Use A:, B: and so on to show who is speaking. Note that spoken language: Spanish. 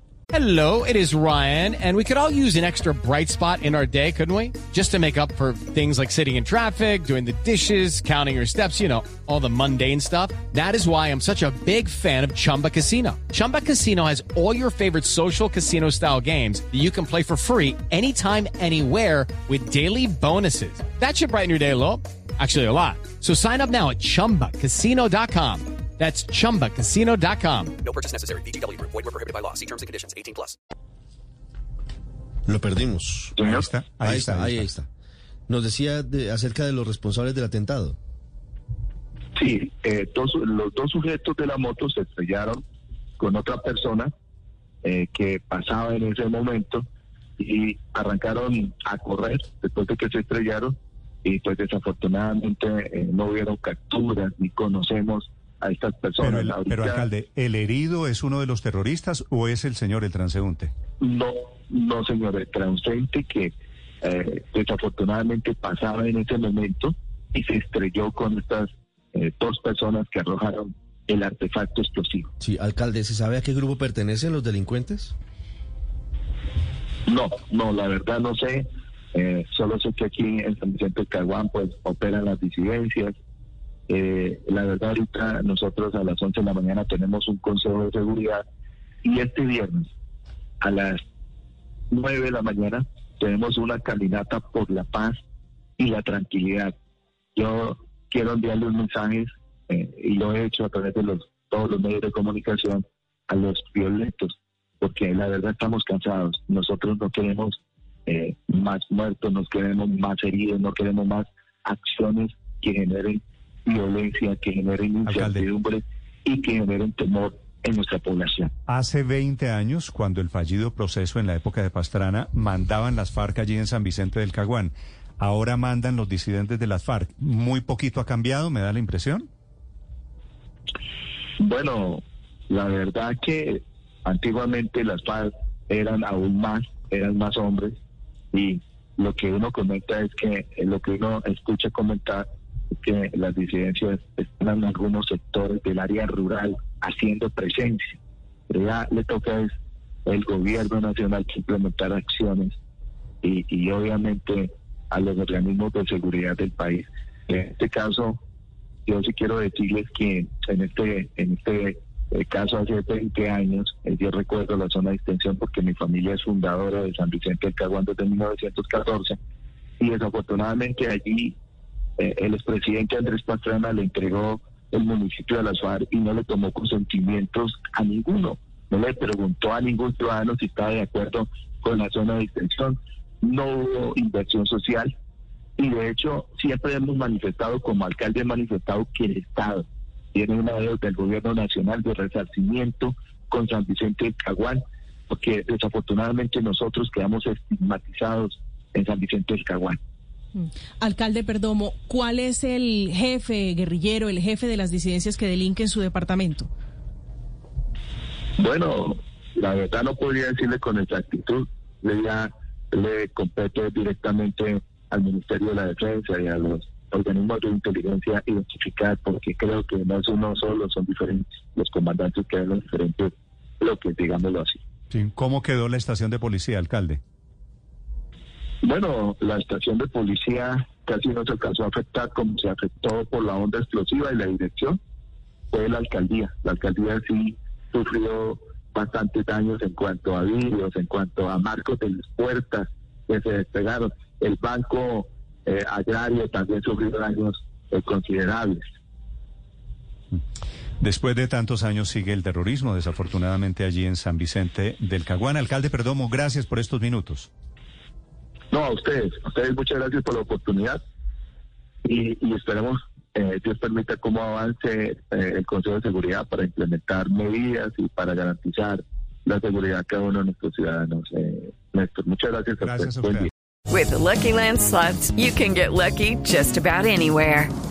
A: Hello, it is Ryan, and we could all use an extra bright spot in our day, couldn't we? Just to make up for things like sitting in traffic, doing the dishes, counting your steps, you know, all the mundane stuff. That is why I'm such a big fan of Chumba Casino. Chumba Casino has all your favorite social casino style games that you can play for free anytime, anywhere with daily bonuses. That should brighten your day a little. Actually, a lot. So sign up now at chumbacasino.com. That's chumbacasino.com.
B: No purchase necessary. VGW Group. Void where prohibited by law. See terms and conditions. 18 plus.
C: Lo perdimos.
D: Ahí está,
C: Ahí, está, ahí, está. Nos decía de- acerca de los responsables del atentado.
E: Sí, eh, dos- los dos sujetos de la moto se estrellaron con otra persona eh, que pasaba en ese momento y arrancaron a correr después de que se estrellaron y pues desafortunadamente eh, no hubieron capturas ni conocemos a estas personas.
D: Pero, el-
E: Ahorita
D: pero, alcalde, ¿el herido es uno de los terroristas o es el señor el transeúnte?
E: No, no señor, el transeúnte que eh, desafortunadamente pasaba en ese momento y se estrelló con estas eh, dos personas que arrojaron el artefacto explosivo.
C: Sí, alcalde, ¿se sabe a qué grupo pertenecen los delincuentes?
E: No, no, la verdad no sé. Eh, solo sé que aquí en San Vicente del Caguán pues operan las disidencias. Eh, la verdad ahorita nosotros a las 11 de la mañana tenemos un consejo de seguridad y este viernes a las 9 de la mañana tenemos una caminata por la paz y la tranquilidad. Yo quiero enviarle un mensaje eh, y lo he hecho a través de los, todos los medios de comunicación a los violentos porque la verdad estamos cansados. Nosotros no queremos eh, más muertos, no queremos más heridos, no queremos más acciones que generen violencia, que generen
D: Alcalde.
E: incertidumbre y que generen temor en nuestra población.
D: Hace 20 años, cuando el fallido proceso en la época de Pastrana mandaban las FARC allí en San Vicente del Caguán. Ahora mandan los disidentes de las FARC. Muy poquito ha cambiado, me da la impresión.
E: Bueno, la verdad que antiguamente las FARC eran aún más, eran más hombres y lo que uno comenta es que eh, lo que uno escucha comentar que las disidencias están en algunos sectores del área rural haciendo presencia. Pero ya le toca es el gobierno nacional que implementar acciones y, y obviamente a los organismos de seguridad del país. En este caso, yo sí quiero decirles que en este en este eh, caso hace 20 años, eh, yo recuerdo la zona de extensión porque mi familia es fundadora de San Vicente del Caguán desde 1914 y desafortunadamente allí eh, el expresidente Andrés Pastrana le entregó el municipio de la Suárez y no le tomó consentimientos a ninguno. No le preguntó a ningún ciudadano si estaba de acuerdo con la zona de extensión. No hubo inversión social y de hecho siempre hemos manifestado, como alcalde he manifestado que el Estado tiene una deuda del gobierno nacional de resarcimiento con San Vicente del Caguán, porque desafortunadamente nosotros quedamos estigmatizados en San Vicente del Caguán.
F: Mm. Alcalde Perdomo, ¿cuál es el jefe guerrillero, el jefe de las disidencias que delinquen su departamento?
E: Bueno, la verdad no podría decirle con exactitud. Le, le compete directamente al Ministerio de la Defensa y a los organismos de inteligencia identificar, porque creo que no es uno solo, son diferentes los comandantes que los diferentes bloques, digámoslo así.
D: Sí. ¿Cómo quedó la estación de policía, alcalde?
E: Bueno, la estación de policía casi no se alcanzó a afectar como se afectó por la onda explosiva y la dirección. Fue la alcaldía. La alcaldía sí sufrió bastantes daños en cuanto a vidrios, en cuanto a marcos de las puertas que se despegaron. El banco eh, agrario también sufrió daños eh, considerables.
D: Después de tantos años sigue el terrorismo, desafortunadamente allí en San Vicente del Caguán. Alcalde Perdomo, gracias por estos minutos.
E: No, a ustedes, a ustedes muchas gracias por la oportunidad y, esperemos, eh, Dios permita cómo avance eh, el Consejo de Seguridad para implementar medidas y para garantizar la seguridad de cada uno de nuestros ciudadanos. Eh, Néstor, muchas gracias.
D: Gracias a usted.
G: With the Lucky Land slots, you can get lucky just about anywhere.